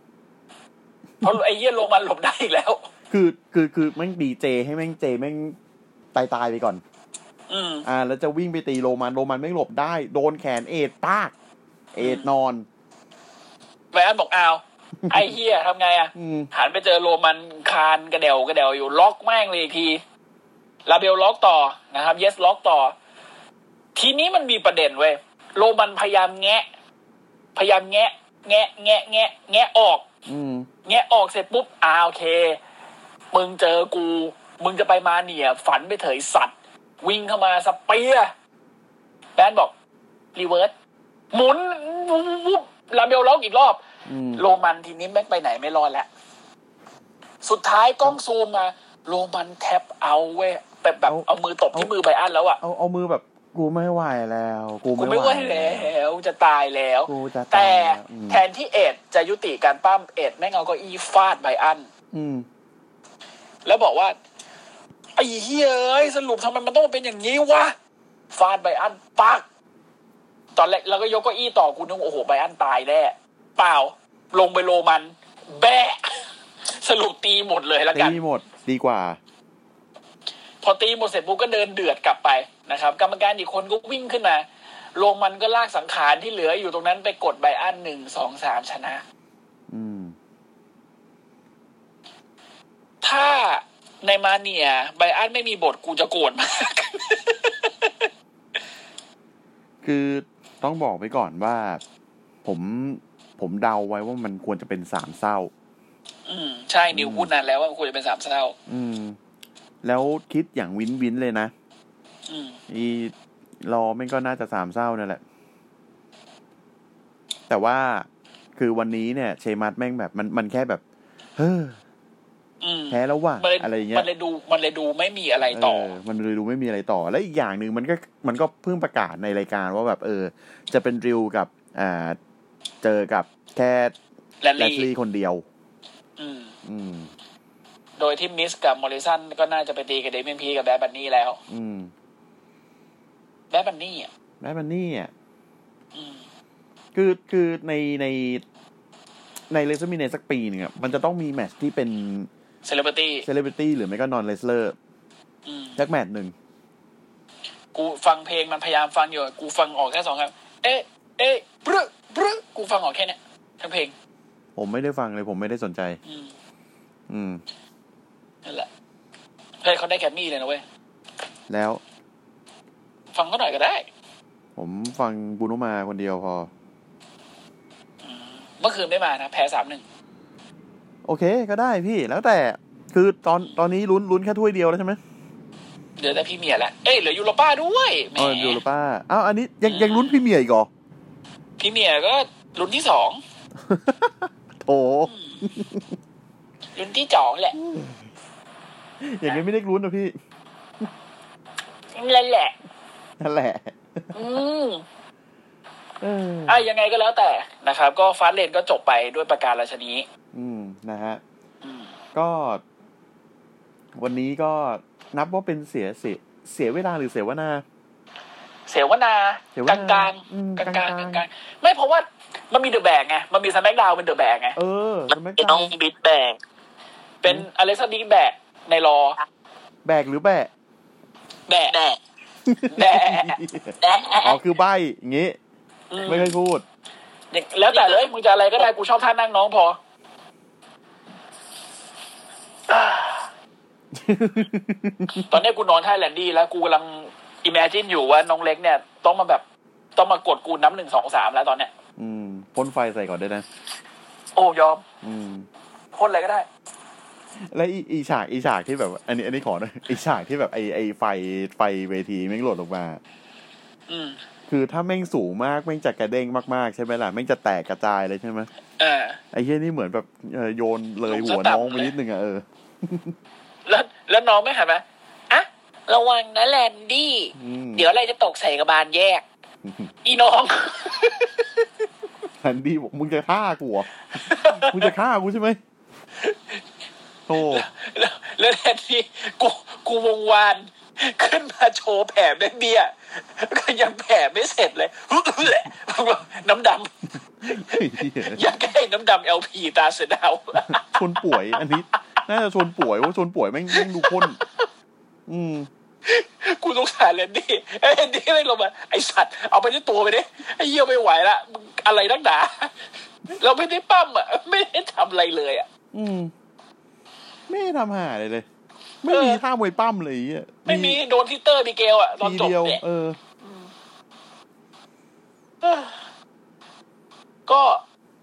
เพราะไอ้เยี่ยโรมันหลบได้อีกแล้ว คือคือคือแม่งดีเจให้แม่งเจแม่งตายตายไปก่อน อืม อ่า แล้วจะวิ่งไปตีโรมันโรมันไม่งหลบได้ โดนแขนเอ็ดปาก เอ็ดนอน ไบรอันบอกอ้าว ไอ้เฮียทำไงอ่ะ อืม หันไปเจอโรมันคานกระเดวกระเดวอยู่ล็อกแม่งเลยอีกทีลาเบลล็อกต่อนะครับเยสล็อกต่อ ทีนี้มันมีประเด็นเว้ยโรมันพยายามแงะ พยายามแงะ แงะ แงะ แงะ แงะออก อืม แงะออกเสร็จปุ๊บอ่าโอเค มึงเจอกู มึงจะไปมาเนี่ย ฝันไปเถยสัตว์ วิ่งเข้ามาสเปียร์แบนบอก รีเวิร์สหมุนวุบวุบวุบลาเบลล็อกอีกรอบ อืม โรมันทีนี้แม่งไปไหนไม่รอดแล้ว สุดท้ายกล้องซูมมา โรมันแท็บเอาเว้ยแบบแบบ เอา เอามือตบที่มือไบอันแล้วอ่ะ เอาเอามือแบบกูไม่ไหวแล้ว กู กูไม่ไหวแล้วจะตายแล้ว กูจะ แต่ ตายล้วอืม แทนที่เอ็ดจะยุติการปั้มเอ็ดแม่งเอาเก็อีฟาดไบอัน อืม แล้วบอกว่า ไอ้เฮ้ยเอ้ยสรุปทำไมมันต้องมาเป็นอย่างนี้วะฟาดไบอันปัก ตอนแรกเราก็ยกเก้าอี้ต่อกูนึกว่าโอ้โหไบอันตายแน่เปล่า ลงไปโลมัน แบะ สรุปตีหมดเลยแล้วกัน ตีหมดดีกว่า พอตีหมดเสร็จปุ๊บก็เดินเดือดกลับไปนะครับ กรรมการอีกคนก็วิ่งขึ้นมาโลมันก็ลากสังขารที่เหลืออยู่ตรงนั้นไปกดไบอันหนึ่งสองสามชนะ อืม ถ้าในมาเนียไบอันไม่มีบทกูจะโกรธมาก คือต้องบอกไว้ก่อนว่า ผมผมเดาไว้ว่ามันควรจะเป็นสามเศร้า อืมใช่ นิวพูดนานแล้วว่ามันควรจะเป็นสามเศร้า อืม แล้วคิดอย่างวินวินเลยนะ อืม อีรอไม่ก็น่าจะสามเศร้านั่นแหละ แต่ว่าคือวันนี้เนี่ย เชมัสแม่งแบบมันมันแค่แบบ เฮ้อ อืม แพ้แล้วว่ะ มันเลย อะไรอย่างเงี้ย มันเลยดูมันเลยดูไม่มีอะไรต่อ เออมันเลยดูไม่มีอะไรต่อ และอีกอย่างหนึ่งมันก็มันก็เพิ่งประกาศในรายการว่าแบบเออ จะเป็นริวกับอ่าเจอกับแค่ และ แลชลีลีย์คนเดียว อืม อืม โดยที่มิสกับมอริสันก็น่าจะไปตีกับเดเมียนพีกับแบดบันนี่แล้ว อืม แบดบันนี่อ่ะ แม้มันนี่อ่ะ อืม คือคือในในในเลเซอร์มิเนสักปีหนึ่งอ่ะมันจะต้องมีแมตช์ที่เป็น เซเลบริตี้ เซเลบริตี้หรือไม่ก็นอนเลสเลอร์ อืม สักแมตช์หนึ่ง กูฟังเพลงมันพยายามฟังอยู่ กูฟังออกแค่สองคำเอ๊ะ เอ๊ะบรึบรึกูฟังออกแค่เนี้ยทั้งเพลง ผมไม่ได้ฟังเลยผมไม่ได้สนใจ อืม อืม นั่นแหละ เฮ้ยเขาได้แกรมมี่เลยนะเว้ย แล้ว ฟังเขาหน่อยก็ได้ ผมฟังบูโนมาคนเดียวพอ เมื่อคืนไม่มานะ แพ้สามหนึ่ง โอเคก็ได้พี่แล้วแต่คือตอนตอนนี้ลุ้นลุ้นแค่ถ้วยเดียวแล้วใช่ไหม เหลือแต่พี่เมียแล้ว เอ้ยเหลือยูโรป้าด้วยแหม เออยูโรป้าอ้าวอันนี้ยัง อืม ยังลุ้นพรี่เมียร์อีกเหรอ พี่เมียก็รุ่นที่สอง โอ้ รุ่นที่สองแหละ อย่างนี้ไม่ได้ลุ้นนะพี่ นั่นแหละ นั่นแหละ อืม เออ อ่ะยังไงก็แล้วแต่นะครับ ก็ฟาสเลนก็จบไปด้วยประการราชนี อืมนะฮะ อืม ก็ วันนี้ก็นับว่าเป็นเสียเสียเสียเวลาหรือเสียวนา เสวน เสว ก นา ลางกลาง อืม กลางกลาง กลางๆ กลางๆไม่เพราะว่ามันมีเดอะแบกไง มันมีสแมกดาวเป็นเดอะแบกไง เออ มัน ไม่ จะต้องบิดแบง เป็นอเล็กซ์ดีแบกในรอ แบกหรือแบะ แบก แบก แบก แบก อ๋อคือใบอย่างงี้ อืม ไม่เคยพูด แล้วแต่เลยมึงจะอะไรก็ได้กูชอบท่านั่งน้องพอ ตอนเนี้ยกูนอนท่าแลนดี้แล้วกูกำลังอิมเมจินอยู่ว่าน้องเล็กเนี่ย ต้องมาแบบต้องมากดกูน้ำหนึ่งสองสามแล้วตอนเนี้ย อืมพ่นไฟใส่ก่อนได้วยนะ โอ้ยอม อืม พ่นอะไรก็ได้ และอีอีฉากอีฉากที่แบบ อันนี้อันนี้ขอหน่อย อีฉากที่แบบไอไอไฟไฟเวทีแม่งหล่นลงมา อืม คือถ้าแม่งสูงมากแม่งจะกระเด้งมากๆใช่ไหมล่ะแม่งจะแตกกระจายเลยใช่ไหม เออ ไอ้เหี้ยนี่เหมือนแบบเอ่อโยนเลยหัวน้องไปนิดนึงอ่ะเออ แล้วแล้วน้องไม่หันมาอะระวังนะแลนดี้ อืม เดี๋ยวอะไรจะตกใส่กระบาลแย ก อีน้อง แอนดี้บอกมึงจะฆ่ากู เหรอมึงจะฆ่ากูใช่ไหมโอ้ แล้วแล้วแลนดี้กูกูวงวาน ขึ้นมาโชว์แผลแม่เบี้ยก็ยังแผลไม่เสร็จเลย น้ำด ไอ้เหี้ย ำอยากให้น้ำดำเอลพีตาเสือดาว ชนป่วย อันนี้น่าจะชนป่วยว่าชนป่วยแม่งแม่งดูข้นอืม กูสงสารเลนดี้ไอ้เลนดี้ไม่ลงมาไอสัตว์เอาไปที่ตัวไปดิไอ้เยี่ยไม่ไหวละมึงอะไรนักหนา เราไม่ได้ปั้มอ่ะ ไม่ได้ทำอะไรเลยอ่ะ อืม ไม่ได้ทำหาอะไรเลย ไม่มี เออ ท่ามวยปั้มเลยอ่ะ ไม่มีโดนทิเตอร์มิเกลอ่ะ ตอน ที จบ เดียว เนี่ย เออ เออก็